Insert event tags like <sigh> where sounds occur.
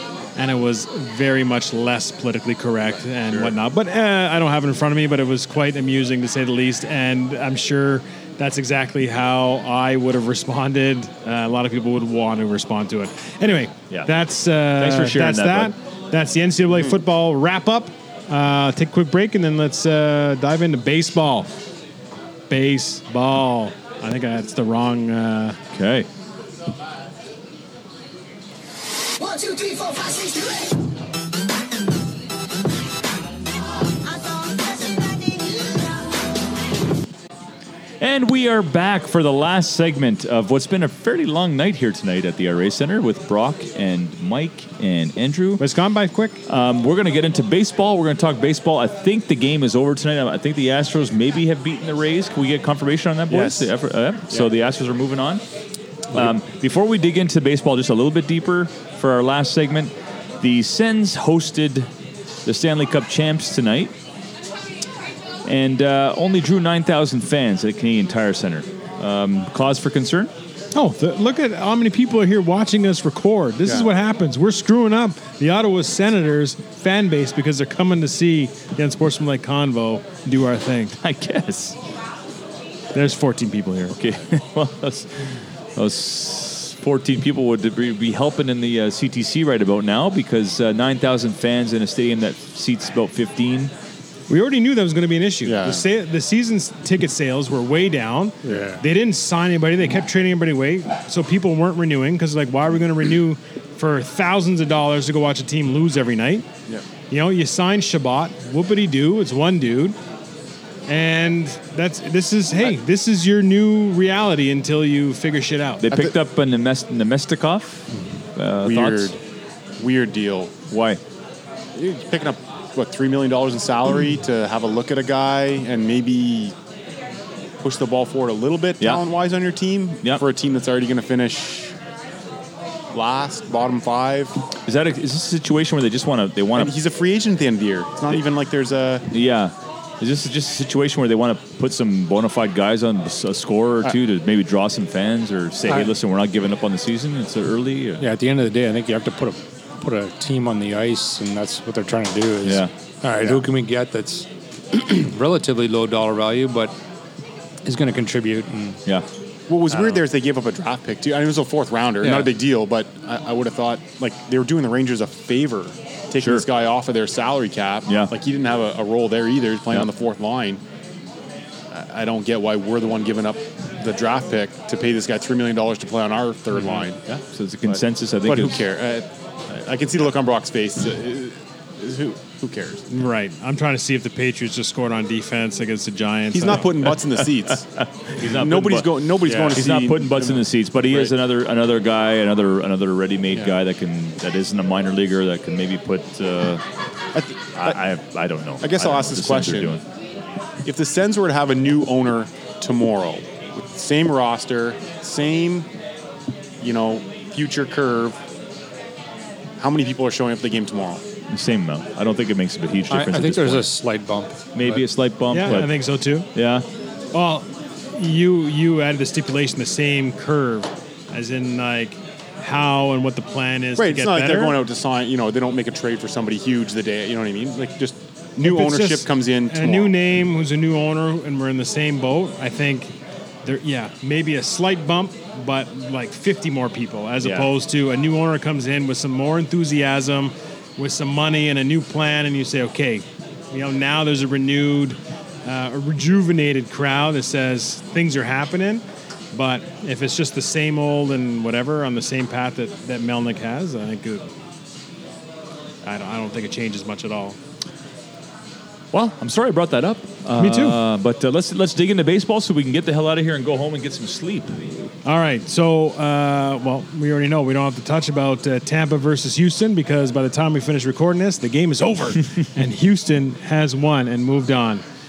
and it was very much less politically correct and whatnot. But uh, I don't have it in front of me, but it was quite amusing to say the least, and I'm sure. That's exactly how I would have responded. Uh, a lot of people would want to respond to it. Anyway, Yeah. that's uh, Thanks for sharing that's that, Hmm. that. That's the NCAA football wrap up. Uh, take a quick break and then let's uh, dive into baseball. Baseball. I think that's the wrong. Uh, Okay. One, two, three, four, five, six, do it. And we are back for the last segment of what's been a fairly long night here tonight at the RA Center with Brock and Mike and Andrew. but it's gone by quick. Um, we're going to get into baseball. We're going to talk baseball. I think the game is over tonight. Um, I think the Astros maybe have beaten the Rays. Can we get confirmation on that, boys? Yes. The effort- uh, So the Astros are moving on. Um, before we dig into baseball just a little bit deeper for our last segment, the Sens hosted the Stanley Cup champs tonight and uh, only drew 9,000 fans at the Canadian Tire Center. Um, cause for concern? <laughs> Oh, th- look at how many people are here watching us record. This is Yeah. what happens. We're screwing up the Ottawa Senators fan base because they're coming to see the Unsportsmanlike Convo do our thing. I guess. There's 14 people here. Okay. <laughs> well, those, those 14 people would be be helping in the uh, CTC right about now because uh, 9,000 fans in a stadium that seats about 15. We already knew that was going to be an issue. Yeah. The, sa- the season's ticket sales were way down. Yeah. They didn't sign anybody. They kept trading everybody away. So people weren't renewing because, like, why are we going to renew for thousands of dollars to go watch a team lose every night? Yeah. You know, you sign Shabbat, whoopity doo, it's one dude. And that's this is hey, this is your new reality until you figure shit out. They I picked thi- up a Nemes- Nemestikov. Uh, Weird, Thoughts? weird deal. Why? You're picking up what three million dollars <clears throat> in salary to have a look at a guy and maybe push the ball forward a little bit Yeah. talent wise on your team Yeah. for a team that's already going to finish last, bottom five. Is that a, is this a situation where they just want to they And want to he's a free agent at the end of the year. It's not even like there's a yeah. Is this just a situation where they want to put some bona fide guys on a score or two to maybe draw some fans or say, hey, I- listen, we're not giving up on the season. It's early. Or, Yeah, at the end of the day, I think you have to put a put a team on the ice, and that's what they're trying to do. Is, Yeah. All right, who can we get that's <clears throat> relatively low dollar value, but is going to contribute? And yeah. What was weird there is they gave up a draft pick too. I mean, it was a fourth rounder, Yeah. not a big deal, but I, I would have thought like they were doing the Rangers a favor taking Sure. this guy off of their salary cap. Yeah. like he didn't have a, a role there either. He's playing Yeah. on the fourth line. I, I don't get why we're the one giving up the draft pick to pay this guy three million dollars to play on our 3rd line. Yeah. So it's a consensus. I Mm-hmm. think. But who it's- cares? Uh, I can see the look on Brock's face. Uh, uh, who who cares? <laughs> Right. I'm trying to see if the Patriots just scored on defense against the Giants. He's I not don't- putting butts in the seats. He's <laughs> not putting nobody's bu- going. Nobody's Yeah. going to He's see. not putting butts in the seats, but he is Right. another another guy, another another ready-made Yeah. guy that can that isn't a minor leaguer that can maybe put. Uh, I th- I, I I don't know. I guess don't I'll know ask what this the Sens are question. if the Sens were to have a new owner tomorrow, with the same roster, same, you know, future curve, how many people are showing up to the game tomorrow? doing. Same amount. I don't think it makes a huge I, I difference. at this think there's a point. slight bump. maybe a but- slight bump. Yeah, but I think so too. yeah. Well, you you added the stipulation, the same curve, as in like how and what the plan is to Right. get It's not like better. they're going out to sign. You know, they don't make a trade for somebody huge the day. You know what I mean? Like just new If it's ownership just comes in. A Tomorrow. new name who's a new owner, and we're in the same boat. I think there, yeah, maybe a slight bump, but like 50 more people as Yeah. opposed to a new owner comes in with some more enthusiasm, with some money and a new plan, and you say, okay, you know, now there's a renewed, uh, a rejuvenated crowd that says things are happening. But if it's just the same old and whatever on the same path that, that Melnick has, I think it, I, don't, I don't think it changes much at all. Well, I'm sorry I brought that up. Me too. Uh, but uh, let's let's dig into baseball so we can get the hell out of here and go home and get some sleep. All right. So, uh, well, we already know we don't have to touch about uh, Tampa versus Houston because by the time we finish recording this, the game is over, and Houston has won and moved on.